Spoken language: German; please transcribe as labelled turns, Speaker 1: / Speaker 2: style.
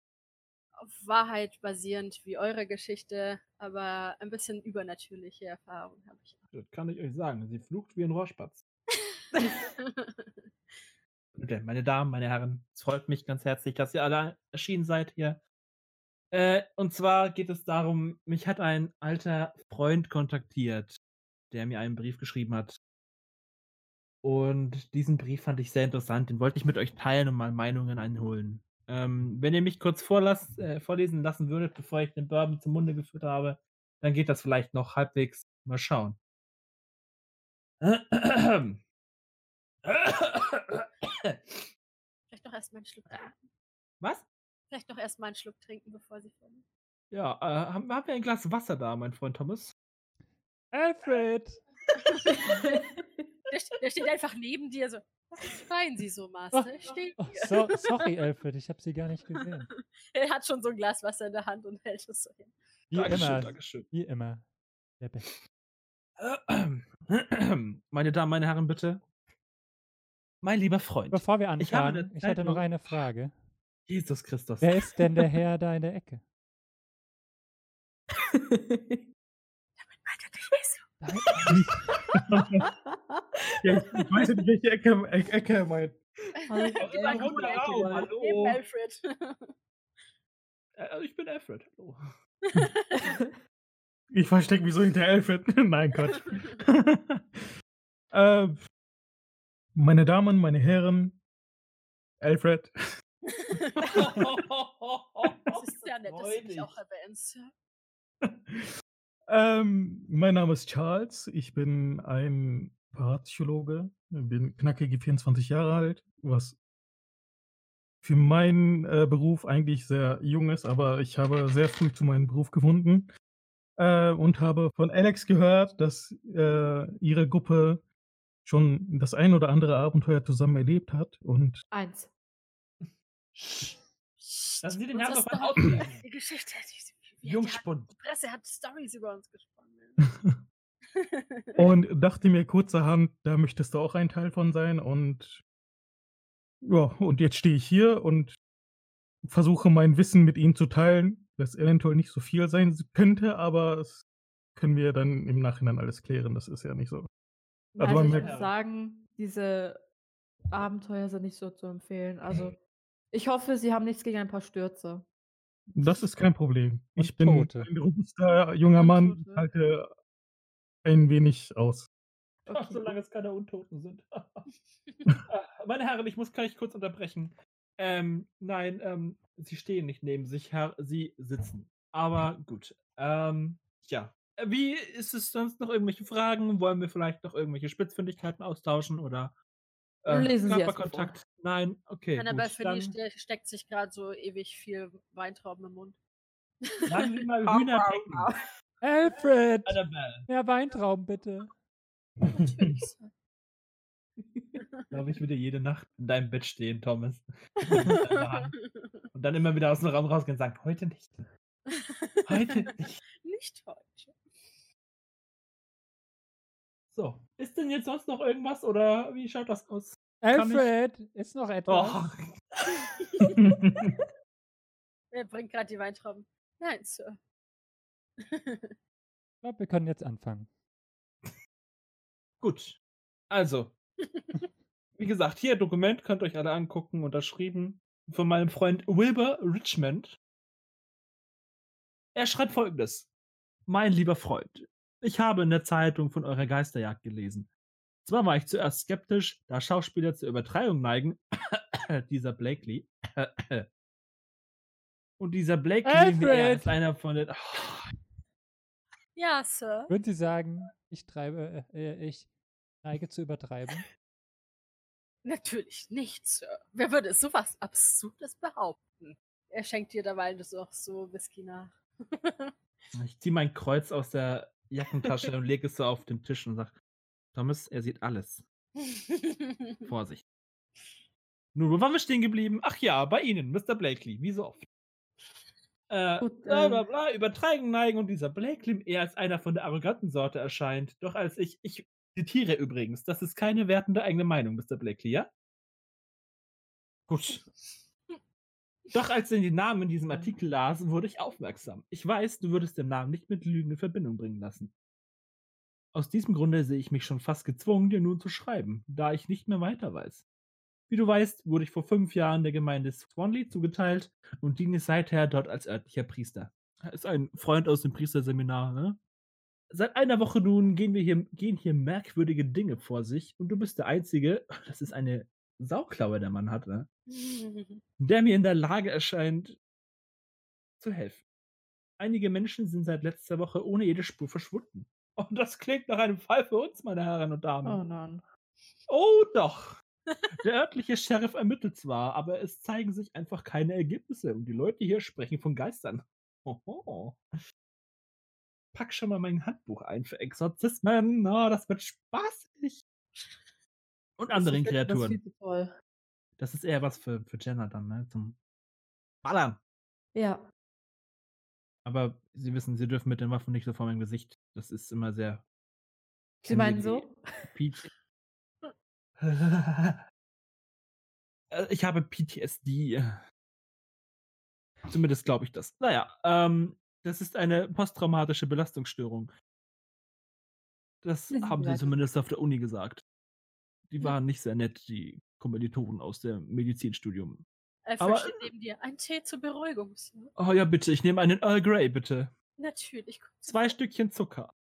Speaker 1: auf Wahrheit basierend wie eure Geschichte, aber ein bisschen übernatürliche Erfahrung habe ich
Speaker 2: Das kann ich euch sagen. Sie flucht wie ein Rohrspatz.
Speaker 1: auch.
Speaker 2: Denn, Meine Damen, meine Herren, es freut mich ganz herzlich, dass ihr alle erschienen seid hier. Äh, und zwar geht es darum, mich hat ein alter Freund kontaktiert, der mir einen Brief geschrieben hat. Und diesen Brief fand ich sehr interessant, den wollte ich mit euch teilen und mal Meinungen einholen. Ähm, wenn ihr mich kurz vorlasst, äh, vorlesen lassen würdet, bevor ich den Bourbon zum Munde geführt habe, dann geht das vielleicht noch halbwegs. Mal schauen.
Speaker 1: Vielleicht doch erstmal einen Schluck trinken.
Speaker 2: Was?
Speaker 1: Vielleicht doch erstmal einen Schluck trinken, bevor sie kommen.
Speaker 2: Ja, äh, haben, haben wir ein Glas Wasser da, mein Freund Thomas?
Speaker 3: Alfred!
Speaker 1: Der, ste- der steht einfach neben dir so. Was schreien sie so, Master? Ich stehe
Speaker 3: Oh,
Speaker 1: hier.
Speaker 3: so, sorry, Alfred, ich habe sie gar nicht gesehen.
Speaker 1: Er hat schon so ein Glas Wasser in der Hand und hält es so hin.
Speaker 3: Wie immer,
Speaker 2: Dankeschön.
Speaker 3: wie immer. Der Beste.
Speaker 2: Meine Damen, meine Herren, bitte. Mein lieber Freund,
Speaker 3: Bevor wir
Speaker 2: Ich habe eine
Speaker 3: anfangen, ich hätte noch
Speaker 2: Zeitung.
Speaker 3: eine Frage.
Speaker 2: Jesus Christus.
Speaker 3: Wer ist denn der Herr da in der Ecke?
Speaker 1: Alter, der ist
Speaker 3: Da hinten.
Speaker 4: Ja, ich, ich weiß nicht, welche Ecke, Ecke, Ecke er meint.
Speaker 1: so. Gib mal
Speaker 5: halt
Speaker 2: Hallo,
Speaker 1: Grund, Alter.
Speaker 2: hallo,
Speaker 4: Ecke,
Speaker 1: Neben
Speaker 2: hallo.
Speaker 1: Alfred.
Speaker 2: Äh, Ich bin Alfred. Hallo.
Speaker 4: Ich verstecke mich so hinter Alfred. Nein, Quatsch. äh, meine Damen, meine Herren, Alfred.
Speaker 1: Das ist sehr nett, dass sie mich
Speaker 2: Freudig.
Speaker 1: auch erwähnen, Sir.
Speaker 4: Ähm, mein Name ist Charles. Ich bin ein Parapsychologe. Bin knackige 24 Jahre alt, was für meinen äh, Beruf eigentlich sehr jung ist, aber ich habe sehr früh zu meinem Beruf gefunden äh, und habe von Alex gehört, dass äh, ihre Gruppe schon das ein oder andere Abenteuer zusammen erlebt hat und
Speaker 5: Eins.
Speaker 2: Lassen Sie den
Speaker 1: Unsere
Speaker 2: Herrn doch mal
Speaker 1: Story-
Speaker 2: ausreden.
Speaker 1: Die Geschichte, die, die, die, die,
Speaker 2: Jungspund.
Speaker 1: die Presse hat Stories über uns gesponnen.
Speaker 4: Und dachte mir kurzerhand, da möchtest du auch ein Teil von sein. Und ja, und jetzt stehe ich hier und versuche mein Wissen mit ihm zu teilen, das eventuell nicht so viel sein s- könnte, aber es können wir dann im Nachhinein alles klären. Das ist ja nicht so. Also
Speaker 5: also
Speaker 4: man
Speaker 5: ich
Speaker 4: merkt-
Speaker 5: würde sagen, diese Abenteuer sind nicht so zu empfehlen. Also ich hoffe, sie haben nichts gegen ein paar Stürze.
Speaker 4: Das ist kein Problem.
Speaker 3: Und
Speaker 4: ich bin
Speaker 3: Tote.
Speaker 4: ein robuster junger
Speaker 1: Und
Speaker 4: Mann,
Speaker 1: Tote.
Speaker 4: halte ein wenig aus.
Speaker 2: Ach, solange es keine Untoten sind. Ah, Meine Herren, ich muss gleich kurz unterbrechen. Ähm, nein, ähm, sie stehen nicht neben sich, Herr, sie sitzen. Aber gut. Ähm, ja. Äh, Wie ist es sonst noch irgendwelche Fragen? Wollen wir vielleicht noch irgendwelche Spitzfindigkeiten austauschen oder äh,
Speaker 5: Lesen Sie erst mal vor.
Speaker 2: Körperkontakt? Nein, okay.
Speaker 1: Annabelle
Speaker 2: gut,
Speaker 1: Finney
Speaker 2: dann,
Speaker 1: ste steckt sich gerade so ewig viel Weintrauben im Mund.
Speaker 2: dann lieber Hühnerbecken.
Speaker 3: Alfred!
Speaker 2: Annabelle,
Speaker 3: Mehr Weintrauben bitte.
Speaker 1: Natürlich. Sir.
Speaker 2: glaube ich, würde jede Nacht in deinem Bett stehen, Thomas. Und dann immer wieder aus dem Raum rausgehen und sagen, heute nicht. Heute nicht.
Speaker 1: Nicht heute.
Speaker 2: So. Ist denn jetzt sonst noch irgendwas oder wie schaut das aus? Kann ich-
Speaker 3: Alfred, ist noch etwas.
Speaker 2: Oh,
Speaker 1: Er bringt gerade die Weintrauben. Nein, Sir.
Speaker 3: Ich glaube, wir können jetzt anfangen.
Speaker 2: gut. Also. Wie gesagt, hier Dokument könnt ihr euch alle angucken, unterschrieben von meinem Freund Wilbur Richmond. Er schreibt folgendes. Mein lieber Freund, ich habe in der Zeitung von eurer Geisterjagd gelesen. Zwar war ich zuerst skeptisch, da Schauspieler zur Übertreibung neigen, dieser Blakely. Und dieser Blakely er
Speaker 3: Alfred!
Speaker 2: ist einer von den.
Speaker 1: Ja, Sir.
Speaker 3: Würden Sie sagen, ich treibe, äh, äh, ich neige zu übertreiben?
Speaker 1: Natürlich nicht, Sir. Wer würde sowas Absurdes behaupten? Er schenkt dir derweil das auch so Whisky nach.
Speaker 2: Ich ziehe mein Kreuz aus der Jackentasche und lege es so auf den Tisch und sage: Thomas, er sieht alles. Vorsicht. Nun, wo waren wir stehen geblieben? Ach ja, bei Ihnen, Mr. Blakely, wie so oft. Äh,
Speaker 5: Gut,
Speaker 2: bla bla
Speaker 5: ähm.
Speaker 2: bla, übertreiben neigen und dieser Blakely eher als einer von der arroganten Sorte erscheint. Doch als ich, ich zitiere übrigens, das ist keine wertende eigene Meinung, Mr. Blakely, ja? Gut. Doch als ich den Namen in
Speaker 5: Hm.
Speaker 2: diesem Artikel las, wurde ich aufmerksam. Ich weiß, du würdest den Namen nicht mit Lügen in Verbindung bringen lassen. Aus diesem Grunde sehe ich mich schon fast gezwungen, dir nun zu schreiben, da ich nicht mehr weiter weiß. Wie du weißt, wurde ich vor fünf Jahren der Gemeinde Swanley zugeteilt und diene seither dort als örtlicher Priester. Er ist ein Freund aus dem Priesterseminar, ne? Seit einer Woche nun gehen wir hier, gehen hier merkwürdige Dinge vor sich und du bist der Einzige, das ist eine Sauklaue, der Mann hat, ne? der mir in der Lage erscheint, zu helfen. Einige Menschen sind seit letzter Woche ohne jede Spur verschwunden. Und das klingt nach einem Fall für uns, meine Herren und Damen.
Speaker 5: Oh nein.
Speaker 2: Oh doch! Der örtliche Sheriff ermittelt zwar, aber es zeigen sich einfach keine Ergebnisse und die Leute hier sprechen von Geistern. Hoho. Pack schon mal mein Handbuch ein für Exorzismen. Oh, das wird spaßig. Und anderen
Speaker 5: das wird- Das
Speaker 2: Kreaturen.
Speaker 5: wird so toll.
Speaker 2: Das ist eher was für, für Jenna dann, ne? Zum Ballern.
Speaker 5: Ja.
Speaker 2: Aber sie wissen, sie dürfen mit den Waffen nicht so vor meinem Gesicht. Das ist immer sehr
Speaker 5: Sie meinen so?
Speaker 2: Pete. Äh, ich habe PTSD. Zumindest glaube ich das. Naja, ähm, das ist eine posttraumatische Belastungsstörung. Das
Speaker 5: Wissen Sie
Speaker 2: haben sie
Speaker 5: weiter.
Speaker 2: zumindest auf der Uni gesagt. Die
Speaker 1: Ja.
Speaker 2: waren nicht sehr nett, die Kommilitonen aus dem Medizinstudium.
Speaker 1: Alfred
Speaker 2: Aber-
Speaker 1: steht neben dir. Ein Tee zur Beruhigung, Sir.
Speaker 2: Oh ja, bitte, ich nehme einen Earl Grey, bitte.
Speaker 1: Natürlich. kommt
Speaker 2: Zwei Stückchen Zucker